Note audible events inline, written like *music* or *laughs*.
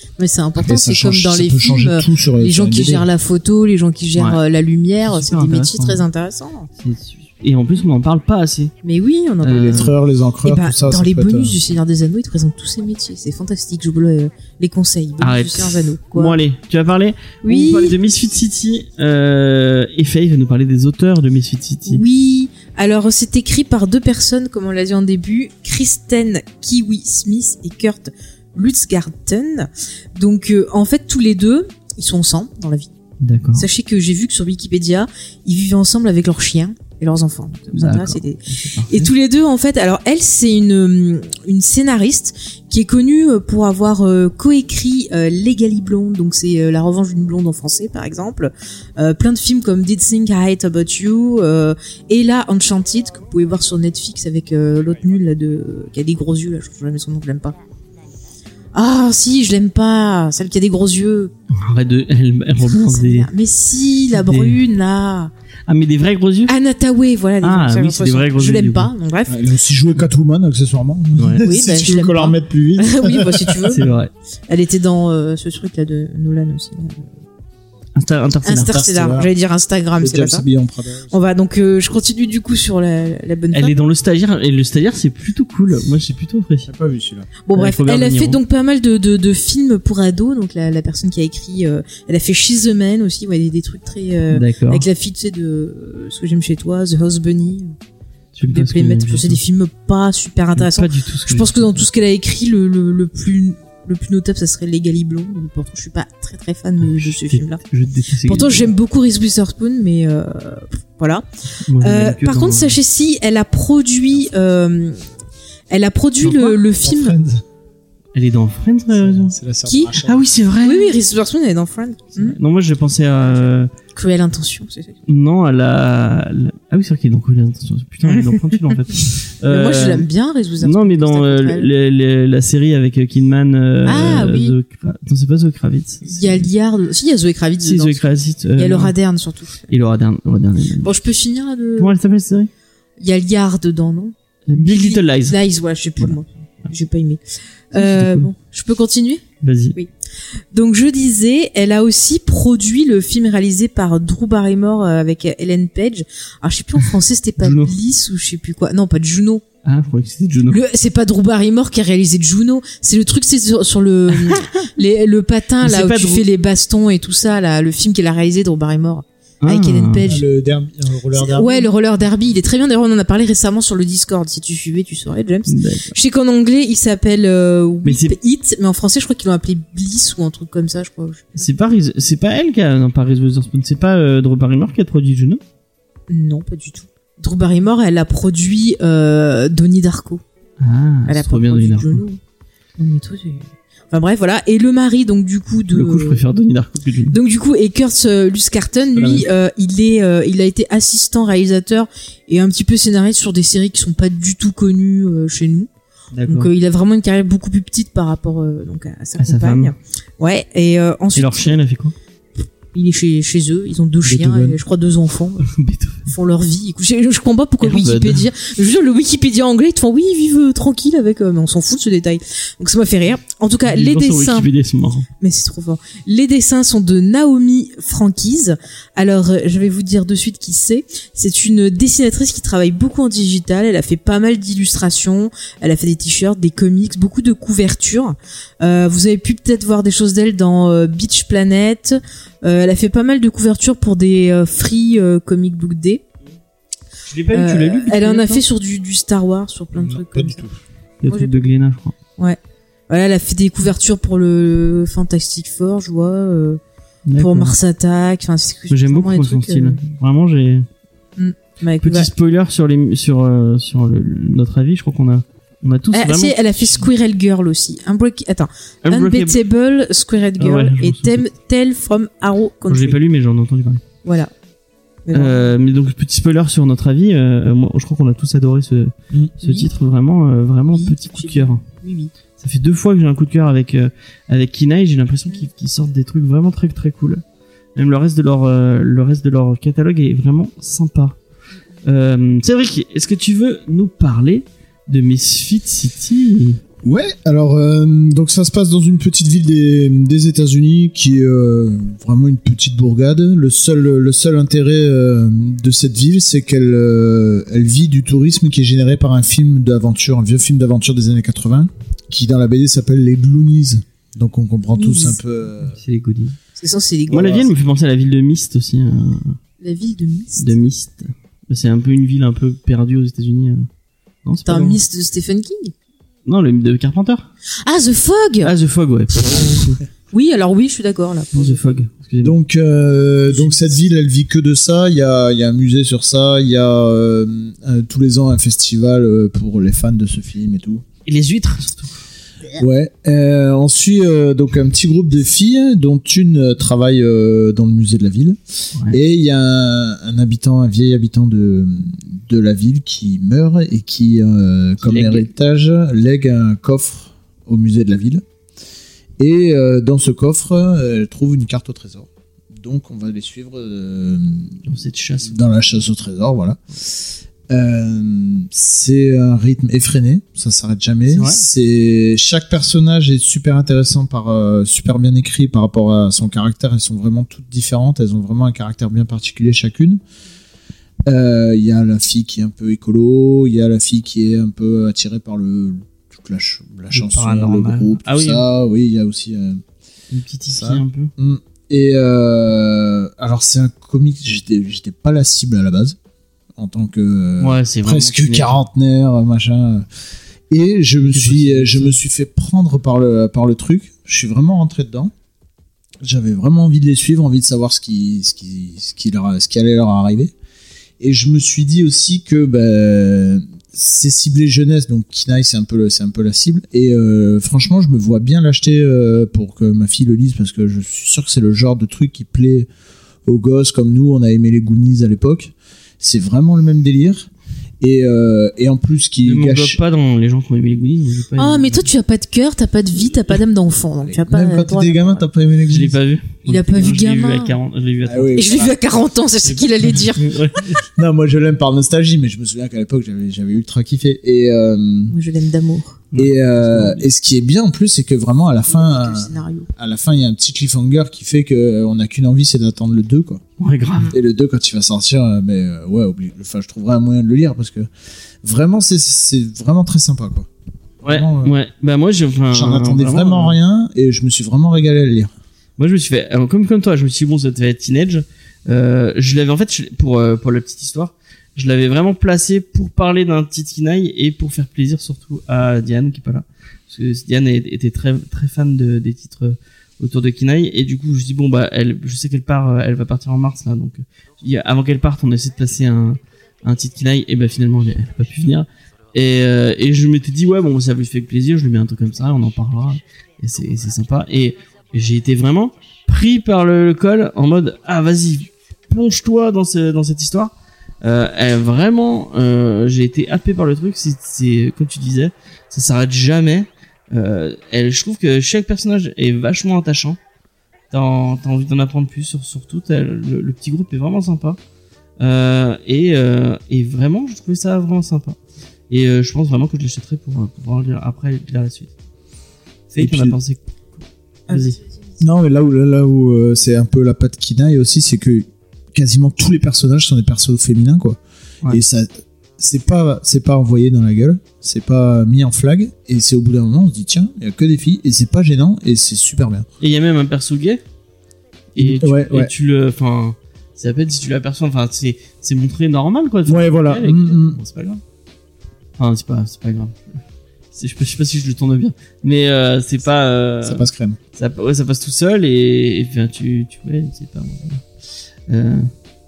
Mais c'est important, et ça c'est comme change- dans ça les peut films, changer euh, tout sur les sur gens une qui BD. gèrent la photo, les gens qui gèrent Ouais. euh, la C'est lumière, c'est super des métiers intéressant. très intéressants. Et en plus, on n'en parle pas assez. Mais oui, on en Euh, Les lettreurs, les Et encreurs, bah, tout ça. dans ça les peut être, bonus euh, du Seigneur des Anneaux, ils te présentent tous ces métiers. C'est fantastique. Je vous le- les conseille. Bonus Arrête. du Seigneur des Anneaux. Quoi. Bon allez, tu vas parler. On oui, va parler de Misfit City. Euh, et Faye va nous parler des auteurs de Misfit City. oui. Alors, c'est écrit par deux personnes, comme on l'a dit en début, Kristen Kiwi Smith et Kurt Lutzgarten. Donc, euh, en fait, tous les deux, ils sont ensemble dans la vie. D'accord. Sachez que j'ai vu que sur Wikipédia, ils vivaient ensemble avec leurs chiens et leurs enfants. Ça vous D'accord. intéresse, c'est des- C'est parfait. Et tous les deux, en fait, alors elle, c'est une, euh, une scénariste qui est connue euh, pour avoir euh, coécrit euh, Legally Blonde, donc c'est euh, La revanche d'une blonde en français, par exemple. Euh, plein de films comme Did Think I Hate About You, euh, Ella Enchanted, que vous pouvez voir sur Netflix avec euh, l'autre nul là, de, qui a des gros yeux, là, je trouve jamais son nom, je l'aime pas. Ah si, je l'aime pas, celle qui a des gros yeux. Arrête de. Elle, elle rebalance des. Mais si, la des- brune là. Ah, mais des vrais gros yeux Anataway, voilà. des- Ah, j'ai oui, c'est des l'impression. vrais gros Je yeux, du l'aime coup. pas, donc bref. *laughs* Elle a aussi joué Catwoman, accessoirement. *laughs* Ouais. Oui, si ben, je tu veux l'aime qu'on pas. leur mette plus vite. oui, bah, si tu veux. C'est vrai. Elle était dans euh, ce truc là de Nolan aussi. là. Insta Interstellar. Interstellar. J'allais dire Instagram, Le Ah, c'est pas James ça. Bond Prada. On va donc, euh, je continue du coup sur la, la bonne Elle femme. est dans le stagiaire et le stagiaire c'est plutôt cool. Moi j'ai plutôt apprécié. J'ai pas vu celui-là. Bon Elle est bref, Robert elle a De Niro. fait donc pas mal de, de, de films pour ados. Donc la, la personne qui a écrit, euh, elle a fait She's the Man aussi, ouais, des, des trucs très euh, D'accord. avec la fille tu sais de euh, ce que j'aime chez toi, The House Bunny, Tu me des passes que- Playmates. Enfin, C'est des films pas super intéressants. Pas du tout. ce Je pense j'ai que dans dit. tout ce qu'elle a écrit, le, le, le plus le plus notable, ça serait Legally Blonde. mais Pourtant, je suis pas très très fan de, de ce Je film-là. dé- Je déteste. Pourtant, j'aime beaucoup Reese Witherspoon, mais euh, voilà. Moi, je Euh, l'aime que par dans- contre, sachez si elle a produit, euh, elle a produit Dans quoi le, le film. Friends. Elle est dans Friends. euh, C'est- C'est la sœur Qui de Rachel. Ah oui c'est vrai. Mmh. Oui, oui, Reese Witherspoon elle est dans Friends. Hmm. Non moi j'ai pensé à. euh, Cruel intention, c'est ça. Non à la. la- Ah oui c'est vrai qu'elle est dans Cruel Intentions. Putain elle est dans plein de films, en fait. *laughs* Mais Moi, Euh, je l'aime bien, Reese Witherspoon. Non, mais c'est dans un euh, peu elle. le- le- la série avec euh, Kidman. euh, Ah, oui. The Cra- Non, c'est pas The Kravitz. il y a Liard, si il y a Zoé Kravitz, C'est dedans. The Kravitz. euh, il y a Laura Dern surtout. Et Laura Dern. Laura Dern elle-même. Bon, je peux finir là de. Comment elle s'appelle cette série Il y a Liard dedans, non Big Little Lies. Lies, ouais, je sais plus Voilà. moi. J'ai pas aimé. Euh, cool. bon, je peux continuer Vas-y. Donc je disais, elle a aussi produit le film réalisé par Drew Barrymore euh, avec Ellen Page. Alors je sais plus en français, c'était pas Juno. Bliss ou je sais plus quoi. Non, pas Juno. Ah, je croyais que c'était Juno. Le- C'est pas Drew Barrymore qui a réalisé Juno. C'est le truc, c'est sur, *laughs* sur le les- le patin Mais c'est là où pas tu Drew. fais les bastons et tout ça là. Le film qu'elle a réalisé Drew Barrymore avec Ah. Ellen Page. Le derby, le roller C'est- derby. Ouais, le roller derby, il est très bien. D'ailleurs, on en a parlé récemment sur le Discord. Si tu suivais, tu saurais, James. D'accord. Je sais qu'en anglais, il s'appelle euh, Mais Whip It, mais en français, je crois qu'ils l'ont appelé Bliss ou un truc comme ça, je crois. C'est pas, Reese- c'est pas elle qui a. Non, pas Reese Witherspoon. C'est pas euh, Drew Barrymore qui a produit Juno. Non, pas du tout. Drew Barrymore, elle a produit euh, Donnie Darko. Ah, Elle a c'est trop pas bien produit Donnie Darko. Juno. Non, mais toi, tu- Enfin bref, voilà. Et le mari, donc du coup de. Le coup, je préfère Denis Darko que Jules. Donc du coup, et Kurt euh, Luskarten, lui, euh, il est, euh, il a été assistant réalisateur et un petit peu scénariste sur des séries qui sont pas du tout connues euh, chez nous. Donc D'accord. euh, il a vraiment une carrière beaucoup plus petite par rapport euh, donc à, à sa À sa compagne. femme. ouais. Et euh, Et ensuite, leur chien, il a fait quoi il est chez, chez eux. Ils ont deux chiens Beethoven. et je crois deux enfants. *laughs* Beethoven. Ils font leur vie. Écoute, je, je comprends pas pourquoi le Air Bud. Wikipédia. Je veux dire, le Wikipédia anglais, ils te font oui, ils vivent euh, tranquille avec. eux, mais on s'en fout de ce détail. Donc ça m'a fait rire. En tout cas, les, gens sur dessins. Wikipédia sont marrants. Mais c'est trop fort. Les dessins sont de Naomi Franquise. Alors, euh, je vais vous dire de suite qui c'est. C'est une dessinatrice qui travaille beaucoup en digital. Elle a fait pas mal d'illustrations. Elle a fait des t-shirts, des comics, beaucoup de couvertures. Euh, vous avez pu peut-être voir des choses d'elle dans euh, Beach Planet. Euh, elle a fait pas mal de couvertures pour des euh, free euh, comic book day. Je l'ai pas vu, tu l'as Euh, lu depuis elle en a longtemps fait sur du, du Star Wars, sur plein de trucs. Pas comme du ça. tout. Les Moi, j'ai- trucs de Glénat, je crois. Voilà, elle a fait des couvertures pour le Fantastic Four, je vois. euh, pour D'accord. Mars Attack. Enfin, c'est Mais J'aime vraiment beaucoup les son trucs, style. euh, Vraiment, j'ai. Mike Petit Watt. spoiler sur les sur euh, sur le- le- notre avis, je crois qu'on a on a tous Ah, vraiment. Ah, si, elle a fait Squirrel Girl aussi. Un Attends, Unbreakable. Unbeatable, Squirrel Girl Ah ouais, je et m'en souviens. Tem- Tale from Arrow Je Country. l'ai pas lu, mais j'en ai entendu parler. Voilà. Mais bon. Euh, mais donc petit spoiler sur notre avis, euh, moi, je crois qu'on a tous adoré ce, Mm. ce Oui. titre vraiment euh, vraiment Oui, petit coup de j'ai- cœur. Oui, oui. Ça fait deux fois que j'ai un coup de cœur avec euh, avec Kina et j'ai l'impression qu'ils qu'ils sortent des trucs vraiment très très cool. Même le reste de leur euh, le reste de leur catalogue est vraiment sympa. Euh, Cédric, est-ce que tu veux nous parler de Misfit City Ouais, alors euh, donc ça se passe dans une petite ville des, des États-Unis qui est euh, vraiment une petite bourgade. Le seul le seul intérêt euh, de cette ville, c'est qu'elle euh, elle vit du tourisme qui est généré par un film d'aventure, un vieux film d'aventure des années 80 qui dans la BD s'appelle Les Gloonies. Donc on comprend tous un peu euh, C'est les goodies. Parce que sinon, c'est les Moi, la Voilà, ville elle me fait penser à la ville de Mist aussi. euh, La ville de Mist. de Mist. C'est un peu une ville un peu perdue aux États-Unis. euh. Non, c'est T'as pas un loin. Mist de Stephen King Non, le de Carpenter. Ah, The Fog Ah, The Fog, ouais. Oui, alors oui, je suis d'accord là. Non, The Fog. Excusez-moi. Donc, euh, donc cette ville, elle vit que de ça. Il y a, il y a un musée sur ça. Il y a euh, euh, tous les ans un festival euh, pour les fans de ce film et tout. Et les huîtres, surtout. Ouais. Euh, on suit euh, donc un petit groupe de filles dont une euh, travaille euh, dans le musée de la ville. Ouais. Et il y a un, un habitant, un vieil habitant de, de la ville qui meurt et qui, euh, comme lègue. héritage, lègue un coffre au musée de la ville. Et euh, dans ce coffre, euh, elle trouve une carte au trésor. Donc on va les suivre euh, Dans cette chasse. dans la chasse au trésor, voilà. Euh, c'est un rythme effréné, ça s'arrête jamais. C'est vrai C'est chaque personnage est super intéressant par euh, super bien écrit par rapport à son caractère. Elles sont vraiment toutes différentes. Elles ont vraiment un caractère bien particulier chacune. Euh, Il y a la fille qui est un peu écolo, il y a la fille qui est un peu attirée par le toute la, ch- la chanson, paranormal. le groupe, tout Ah oui. ça. Oui, il y a aussi euh, Une petite hippie Ça. un peu. Mm. Et euh, alors c'est un comique, j'étais j'étais pas la cible à la base en tant que euh, ouais, c'est vraiment presque tunnel. quarantenaire machin. Et je me C'est suis possible. je me suis fait prendre par le par le truc. Je suis vraiment rentré dedans. J'avais vraiment envie de les suivre, envie de savoir ce qui ce qui ce qui leur ce qui allait leur arriver. Et je me suis dit aussi que ben, c'est ciblé jeunesse, donc Kinaï c'est un peu le- c'est un peu la cible. Et euh, franchement, je me vois bien l'acheter euh, pour que ma fille le lise parce que je suis sûr que c'est le genre de truc qui plaît aux gosses comme nous. On a aimé les Goonies à l'époque. C'est vraiment le même délire. Et, euh, et en plus, qui Ne m'en gâche. bloque pas dans les gens qui ont aimé les goodies. donc j'ai pas Ah, aimé. mais toi, tu as pas de cœur, t'as pas de vie, t'as pas d'âme d'enfant. Donc, tu as pas euh, Même quand droit t'étais à- gamin, t'as pas aimé les Je l'ai Goonies. pas vu. Il a pas vu Je l'ai vu gamin. à 40. Je l'ai vu à Ah oui. Et je l'ai vu à 40 ans, c'est ce qu'il allait dire. 30. Ouais. Non, moi je l'aime par nostalgie, mais je me souviens qu'à l'époque j'avais j'avais ultra kiffé. Et euh, Moi, je l'aime d'amour. et, euh, et ce qui est bien en plus, c'est que vraiment à la fin, Le scénario. à la fin, il y a un petit cliffhanger qui fait que euh, on n'a qu'une envie, c'est d'attendre le 2 quoi. *laughs* Ouais, grave. Et le 2 quand il va sortir, euh, mais euh, ouais, oublie. Enfin, je trouverai un moyen de le lire parce que vraiment, c'est- c'est vraiment très sympa quoi. Ouais, Vraiment, euh, ouais. Bah, moi, je. enfin, J'en attendais vraiment euh, rien et je me suis vraiment régalé à le lire. Moi, je me suis fait, alors, comme, comme toi, je me suis dit, bon, ça devait être teenage. Euh, je l'avais, en fait, je- pour, euh, pour la petite histoire, je l'avais vraiment placé pour parler d'un petit Kinaï et pour faire plaisir surtout à Diane, qui est pas là. Parce que Diane est- était très, très fan de, des titres euh, autour de Kinaï. Et du coup, je me suis dit, bon, bah, elle, je sais qu'elle part, euh, elle va partir en mars, là. Donc, euh, il y a- avant qu'elle parte, on essaie de placer un, un titre Kinaï. Et bah, finalement, elle a pas pu venir. Et, euh, et je m'étais dit, ouais, bon, ça lui fait plaisir, je lui mets un truc comme ça, on en parlera. Et c'est et c'est sympa. Et j'ai été vraiment pris par le, le col en mode, ah, vas-y, plonge-toi dans, ce, dans cette histoire. Euh, elle- vraiment, euh, j'ai été happé par le truc. C'est- C'est, comme tu disais, ça s'arrête jamais. Euh, elle, je trouve que chaque personnage est vachement attachant. T'as en- t'as envie d'en apprendre plus sur, sur tout. Elle- le, le petit groupe est vraiment sympa. Euh, et, euh, et vraiment, je trouvais ça vraiment sympa. Et euh, je pense vraiment que je l'achèterai pour euh, pouvoir lire après lire la suite. Et C'est qu'on a puis- pensé. Ah, euh, Vas-y. Non, mais là où, là où euh, c'est un peu la patte Kinaï aussi, c'est que quasiment tous les personnages sont des persos féminins, quoi. Ouais. Et ça, c'est pas, c'est pas envoyé dans la gueule, c'est pas mis en flag, et c'est au bout d'un moment, on se dit, tiens, il y a que des filles, et c'est pas gênant, et c'est super bien. Et il y a même un perso gay. Et tu, Ouais, et ouais. tu le. Enfin, ça peut être si tu l'aperçois. Enfin, c'est c'est montré normal quoi. Ouais, voilà. Avec- Mm, mm. bon, c'est pas grave. Enfin, c'est pas, c'est pas grave. C'est- Je, sais pas- je sais pas si je le tourne bien, mais euh, c'est pas, euh, Ça passe crème. ça, ouais, ça passe tout seul et, et enfin, tu, tu ouais, c'est pas. Euh,